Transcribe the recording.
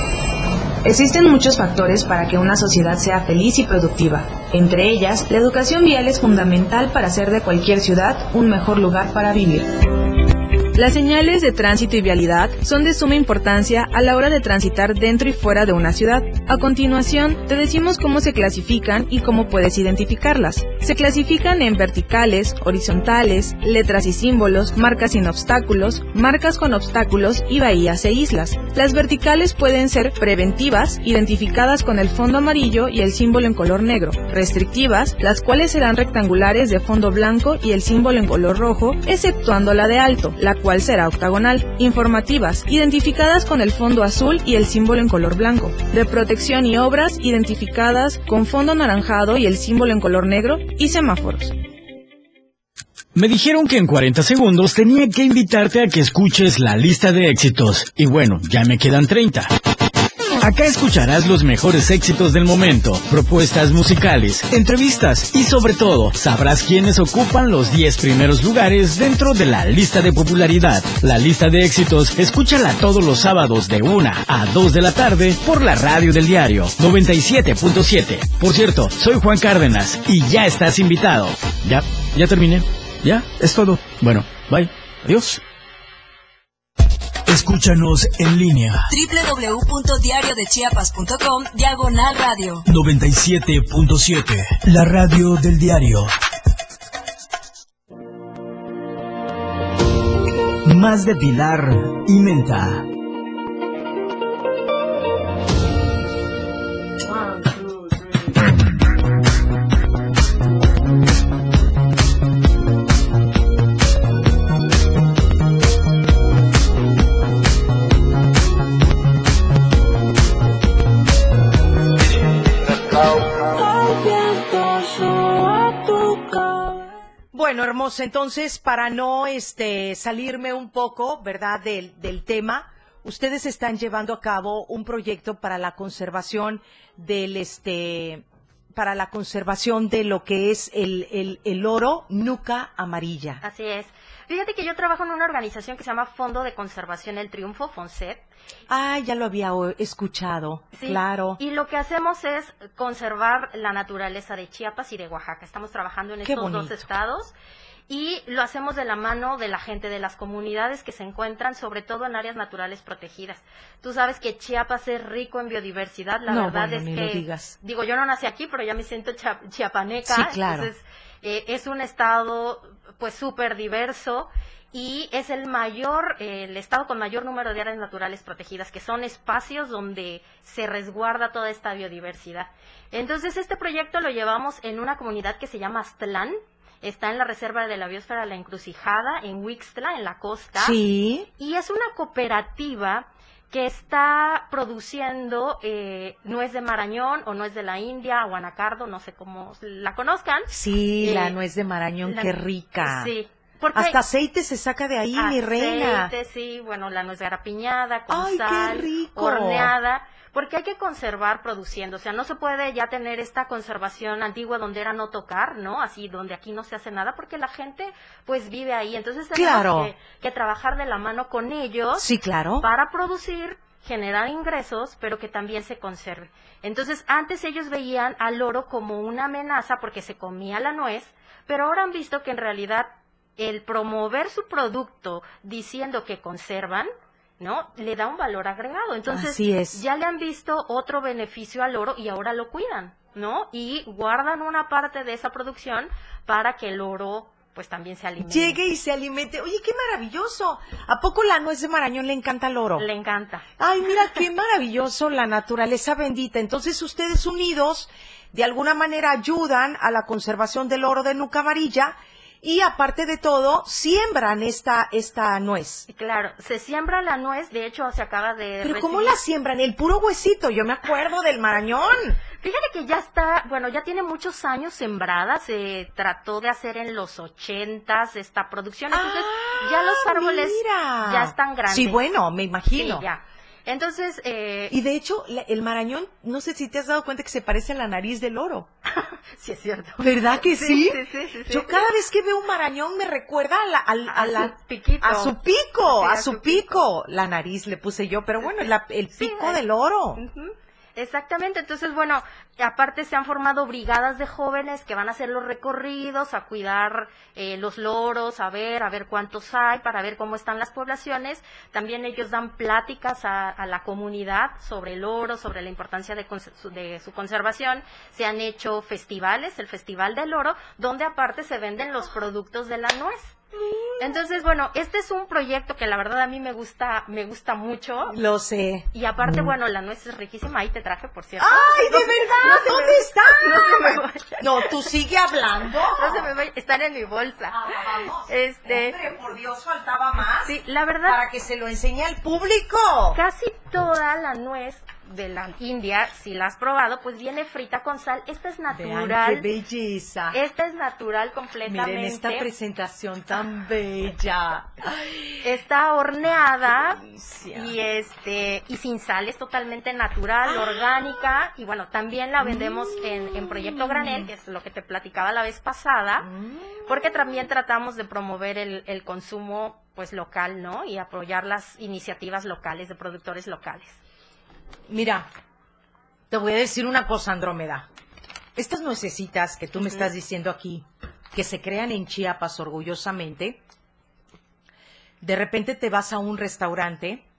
Existen muchos factores para que una sociedad sea feliz y productiva. Entre ellas, la educación vial es fundamental para hacer de cualquier ciudad un mejor lugar para vivir. Las señales de tránsito y vialidad son de suma importancia a la hora de transitar dentro y fuera de una ciudad. A continuación, te decimos cómo se clasifican y cómo puedes identificarlas. Se clasifican en verticales, horizontales, letras y símbolos, marcas sin obstáculos, marcas con obstáculos y bahías e islas. Las verticales pueden ser preventivas, identificadas con el fondo amarillo y el símbolo en color negro. Restrictivas, las cuales serán rectangulares de fondo blanco y el símbolo en color rojo, exceptuando la de alto, la cual será octagonal. Informativas, identificadas con el fondo azul y el símbolo en color blanco. De protección y obras, identificadas con fondo anaranjado y el símbolo en color negro. Y semáforos. Me dijeron que en 40 segundos tenía que invitarte a que escuches la lista de éxitos. Y bueno, ya me quedan 30. Acá escucharás los mejores éxitos del momento, propuestas musicales, entrevistas y sobre todo sabrás quiénes ocupan los 10 primeros lugares dentro de la lista de popularidad. La lista de éxitos, escúchala todos los sábados de 1 a 2 de la tarde por la radio del diario 97.7. Por cierto, soy Juan Cárdenas y ya estás invitado. Ya, ya terminé. Ya, es todo. Bueno, bye. Adiós. Escúchanos en línea. www.diariodechiapas.com Diagonal Radio 97.7. La radio del diario. Más de Pilar y Menta. Hermosa, entonces, para no este, salirme un poco, ¿verdad?, del, del tema, ustedes están llevando a cabo un proyecto para la conservación del, este, para la conservación de lo que es el, el, el oro nuca amarilla. Así es. Fíjate que yo trabajo en una organización que se llama Fondo de Conservación El Triunfo, FONSET. Ah, ya lo había escuchado, Sí, claro. Y lo que hacemos es conservar la naturaleza de Chiapas y de Oaxaca. Estamos trabajando en Qué estos dos estados y lo hacemos de la mano de la gente de las comunidades que se encuentran sobre todo en áreas naturales protegidas. Tú sabes que Chiapas es rico en biodiversidad, la No, verdad bueno, es ni que lo digas. digo, yo no nací aquí, pero ya me siento chia- chiapaneca, Sí, claro. entonces eh, es un estado pues súper diverso y es el mayor, eh, el estado con mayor número de áreas naturales protegidas, que son espacios donde se resguarda toda esta biodiversidad. Entonces este proyecto lo llevamos en una comunidad que se llama Aztlán, está en la Reserva de la Biosfera La Encrucijada, en Huixtla, en la costa. Sí. Y es una cooperativa que está produciendo eh, nuez de Marañón o nuez de la India o anacardo, no sé cómo la conozcan. Sí, Eh, la nuez de marañón, la- qué rica. Sí. Porque Hasta aceite se saca de ahí, mi reina. Aceite, sí, bueno, la nuez garapiñada con Ay, qué sal, rico. horneada, porque hay que conservar produciendo, o sea, no se puede ya tener esta conservación antigua donde era no tocar, ¿no? Así, donde aquí no se hace nada, porque la gente pues vive ahí, entonces tenemos Claro. que, que trabajar de la mano con ellos Sí, claro. para producir, generar ingresos, pero que también se conserve. Entonces, antes ellos veían al oro como una amenaza porque se comía la nuez, pero ahora han visto que en realidad el promover su producto diciendo que conservan, ¿no? Le da un valor agregado. Entonces, Así es. ya le han visto otro beneficio al oro y ahora lo cuidan, ¿no? Y guardan una parte de esa producción para que el oro pues también se alimente. Llegue y se alimente. Oye, qué maravilloso. ¿A poco la nuez de marañón le encanta el oro? Le encanta. Ay, mira qué maravilloso la naturaleza bendita. Entonces ustedes unidos de alguna manera ayudan a la conservación del oro de nuca amarilla y aparte de todo siembran esta esta nuez. Claro, se siembra la nuez, de hecho se acaba de Pero ¿cómo recibir- la siembran? El puro huesito. Yo me acuerdo del marañón. Fíjate que ya está, bueno, ya tiene muchos años sembrada, se trató de hacer en los ochentas esta producción, entonces ya los árboles Ah, mira. ya están grandes. Sí, bueno, me imagino. Sí, ya. Entonces, eh, Y de hecho, el marañón, no sé si te has dado cuenta que se parece a la nariz del oro. sí es cierto. ¿Verdad que sí? Sí, sí, sí. Yo cada vez que veo un marañón me recuerda a, la, a A la- su piquito. A su pico, a, su pico. La nariz le puse yo, pero bueno, la- el pico eh, del oro. Exactamente, entonces bueno, aparte se han formado brigadas de jóvenes que van a hacer los recorridos, a cuidar eh, los loros, a ver, a ver cuántos hay, para ver cómo están las poblaciones. También ellos dan pláticas a, a la comunidad sobre el oro, sobre la importancia de, de su conservación. Se han hecho festivales, el Festival del Oro, donde aparte se venden los productos de la nuez. Entonces, bueno, este es un proyecto que la verdad a mí me gusta, me gusta mucho. Lo sé. Y aparte, bueno, la nuez es riquísima. Ahí te traje, por cierto. ¡Ay, de se- verdad! no se me- ¿Dónde está? No se me vaya. No, tú sigue hablando. No se me vaya. Están en mi bolsa. Ah, vamos. Este. Hombre, por Dios, faltaba más. Sí, la verdad. Para que se lo enseñe al público. Casi toda la nuez de la India, si la has probado, pues viene frita con sal. Esta es Vean natural. qué belleza. Esta es natural completamente. Miren esta presentación tan bella. Está horneada y este y sin sal, es totalmente natural, Ah. orgánica y bueno, también la vendemos en, en Proyecto Mm. Granel, que es lo que te platicaba la vez pasada, porque también tratamos de promover el, el consumo pues local, ¿no? Y apoyar las iniciativas locales de productores locales. Mira, te voy a decir una cosa, Andrómeda. Estas nuecesitas que tú me estás diciendo aquí, que se crean en Chiapas orgullosamente, de repente te vas a un restaurante